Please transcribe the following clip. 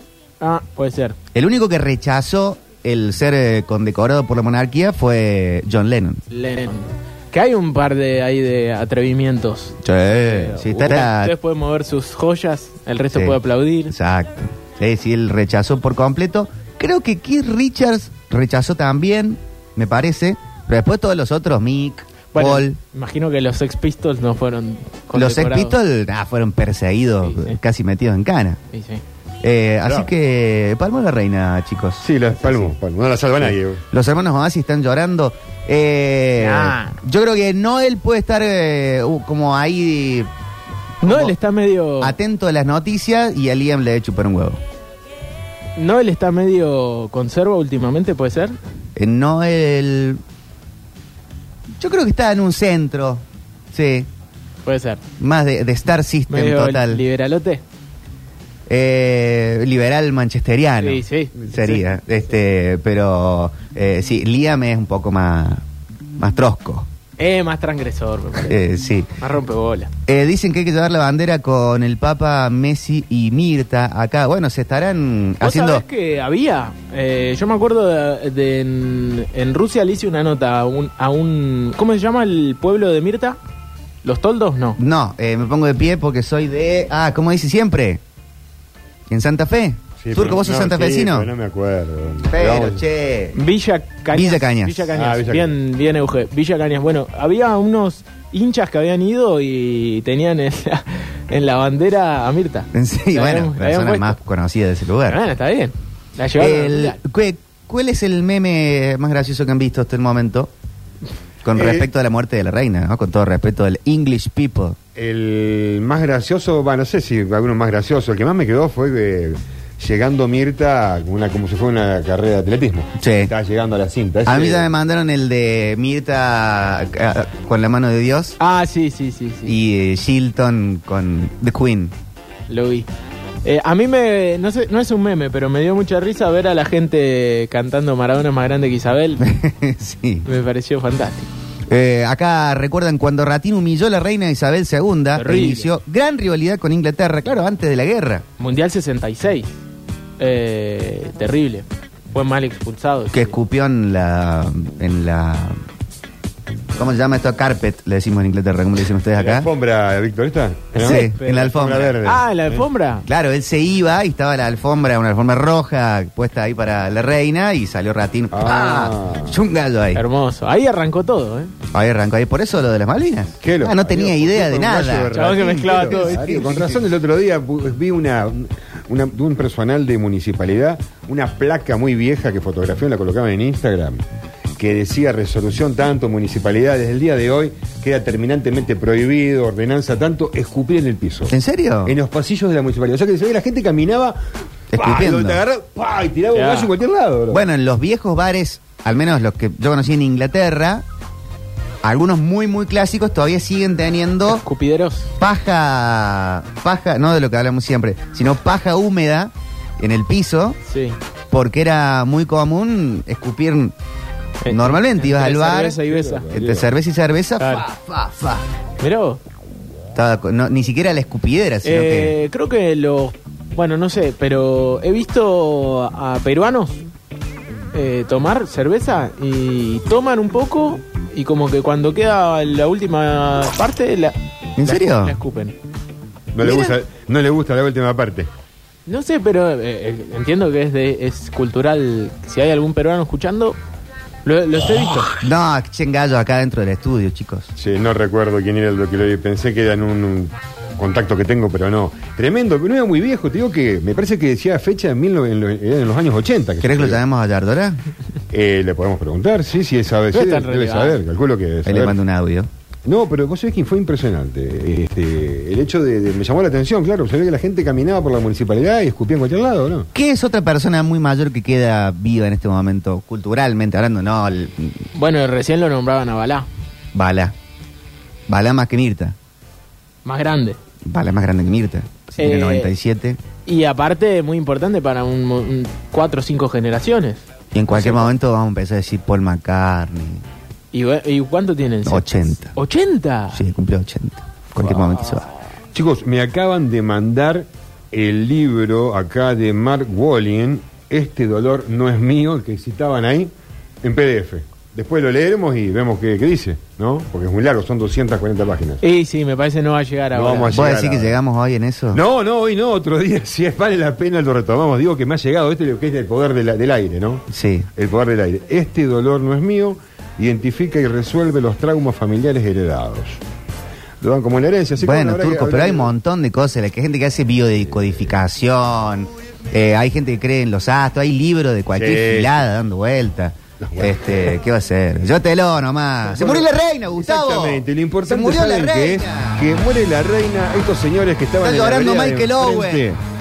Ah, puede ser. El único que rechazó el ser eh, condecorado por la monarquía fue John Lennon. Lennon. Que hay un par de ahí de atrevimientos. Sí, sí, está era- Ustedes pueden mover sus joyas, el resto Sí. puede aplaudir. Exacto. Sí, sí, él rechazó por completo. Creo que Keith Richards rechazó también, me parece. Pero después todos los otros, Mick, Bueno, Paul, imagino que los Sex Pistols no fueron los Sex condecorados. Pistols, ah, fueron perseguidos, Sí, sí. casi metidos en cana. Sí, sí. Eh, Claro. Así que palmo la reina, chicos. Sí, la palmo. palmo. No la salva nadie. Los hermanos Oasis están llorando. Eh, Nah. Yo creo que Noel puede estar eh, uh, como ahí Noel está medio. atento a las noticias y a Liam le debe chupar un huevo. Noel está medio conserva últimamente, puede ser. Eh, Noel. Yo creo que está en un centro. Sí. Puede ser. Más de, de Star System Medio total. liberalote. Eh, liberal manchesteriano. Sí, sí. Sería. Este, pero eh, sí, Liam es un poco más, más trosco. Eh, más transgresor, me parece. Eh, sí. Más rompebola. Eh, dicen que hay que llevar la bandera con el Papa, Messi y Mirta acá. Bueno, se estarán ¿Vos haciendo. sabés que había? Eh, yo me acuerdo de, de en, en Rusia le hice una nota a un, a un- ¿Cómo se llama el pueblo de Mirta? ¿Los toldos? No. No, eh, me pongo de pie porque soy de. Ah, ¿cómo dice siempre? ¿En Santa Fe? Sí, Turco, pero- vos sos no, santafesino. sí, pero no me acuerdo. Pero, Vamos. che. Villa Cañas. Villa Cañas. Villa Cañas. Ah, Villa bien, bien, Euge. Villa Cañas. Bueno, había unos hinchas que habían ido y tenían en la, en la bandera a Mirta. Sí, bueno, La habían- la habían personas puesto. más conocidas de ese Pero lugar. bueno, está bien. La llevaron. El- ¿cu- ¿Cuál es el meme más gracioso que han visto hasta el momento? Con Eh, respecto a la muerte de la reina, ¿no? Con todo respeto al English people. El más gracioso, va, no sé si alguno más gracioso, el que más me quedó fue eh, llegando Mirta como una, como si fuera una carrera de atletismo. Sí. Estaba llegando a la cinta. A Ese- mí ya me mandaron el de Mirta ah, con la mano de Dios Ah, sí, sí, sí. sí. y eh, Shilton con The Queen. Lo vi. Eh, a mí me. No, sé, no es un meme, pero me dio mucha risa ver a la gente cantando Maradona es más grande que Isabel. sí. Me pareció fantástico. Eh, acá recuerdan cuando Ratín humilló a la reina Isabel II, Terrible. inició gran rivalidad con Inglaterra, claro, antes de la guerra. Mundial 66. Eh, terrible. Fue mal expulsado. Que sí. escupió en la. en la. ¿Cómo se llama esto? Carpet, le decimos en Inglaterra, ¿cómo le dicen ustedes ¿En la acá? alfombra, Víctor, esta? ¿No? Sí, en la alfombra. verde. Ah, ¿en la alfombra? Claro, él se iba y estaba la alfombra, una alfombra roja puesta ahí para la reina y salió Ratín. Ah. ¡Ah! Un gallo ahí. Hermoso. Ahí arrancó todo, ¿eh. Ahí arrancó ahí. Por eso lo de las Malvinas. ¿Qué lo Ah, no tenía parió? idea de Un gallo nada. de Chabón que ratín, mezclaba ¿qué lo todo. parió? Con razón, el otro día bu- vi una, una- de un personal de municipalidad, una placa muy vieja que fotografió, la colocaban en Instagram, que decía resolución tanto, municipalidad, desde el día de hoy queda terminantemente prohibido, ordenanza tanto, escupir en el piso. ¿En serio? En los pasillos de la municipalidad. O sea que se ve la gente caminaba, pa, y Escupiendo. te agarraba, pa, y tiraba un Ya. gallo en cualquier lado. bro. Bueno, en los viejos bares, al menos los que yo conocí en Inglaterra, algunos muy, muy clásicos todavía siguen teniendo Escupideros. paja, paja, no de lo que hablamos siempre, sino paja húmeda en el piso, Sí. porque era muy común escupir normalmente. Ibas Eh, Entre al bar, cerveza y besa. entre cerveza y cerveza, Claro. fa, fa, fa. Mirá vos. Estaba co- no, ni siquiera la escupidera, sino que... Eh, Creo que los. Bueno, no sé, pero he visto a peruanos eh, tomar cerveza y toman un poco y como que cuando queda la última parte la. ¿En la- serio? La escupen. no, le mira. gusta, no le gusta la última parte. No sé, pero eh, eh, entiendo que es, de, es cultural. Si hay algún peruano escuchando, lo- los he visto. No, echen gallo acá dentro del estudio, chicos. Sí, no recuerdo quién era el que lo pensé que era en un, un contacto que tengo, pero no. Tremendo, pero no era muy viejo, te digo que me parece que decía fecha en, mil no- en lo- era en los años 80. ¿Querés que lo se escribió. llamemos a Yardora? Eh, le podemos preguntar, sí, sí, él sabe, No sí, es tan debe relevante. saber, calculo que debe Ahí le saber. mando un audio. No, pero vos sabés que fue impresionante. Este, el hecho de, de- Me llamó la atención, claro, se ve que la gente caminaba por la municipalidad y escupía en cualquier lado, ¿no? ¿Qué es otra persona muy mayor que queda viva en este momento, culturalmente hablando? No, el- Bueno, recién lo nombraban a Balá, Bala. Bala más que Mirta. más grande. Bala más grande que Mirta. Si Tiene Eh, 97. Y aparte, muy importante para un, mo- un cuatro o cinco generaciones. Y en cualquier momento vamos a empezar a decir Paul McCartney. ¿Y, bu- y cuánto tienen? 80. ¿80? Sí, cumplió 80. En cualquier momento se va. Chicos, me acaban de mandar el libro acá de Mark Wallin, Este dolor no es mío, el que citaban ahí, en PDF. Después lo leeremos y vemos qué, qué dice, ¿no? Porque es muy largo, son 240 páginas. Eh. Y sí, me parece no va a llegar No ahora. vamos a ¿Vos llegar decís que a- llegamos hoy en eso? No, no, hoy no, otro día, si es vale la pena lo retomamos. Digo que me ha llegado este lo que es el poder de la- del aire, ¿no? Sí. El poder del aire. Este dolor no es mío, identifica y resuelve los traumas familiares heredados. Lo dan como una herencia, así que Bueno, habrá que- turco, habrá pero hay que- un montón de cosas. Hay gente que hace biodecodificación. eh, hay gente que cree en los astros. Hay libros de cualquier Sí. gilada dando vuelta. Este, ¿qué va a ser? Yo te lo nomás. Se murió la reina, Gustavo. Exactamente, lo importante Se murió ¿saben la qué es reina. que muere la reina, estos señores que estaban Está en la llorando vereda de Michael enfrente,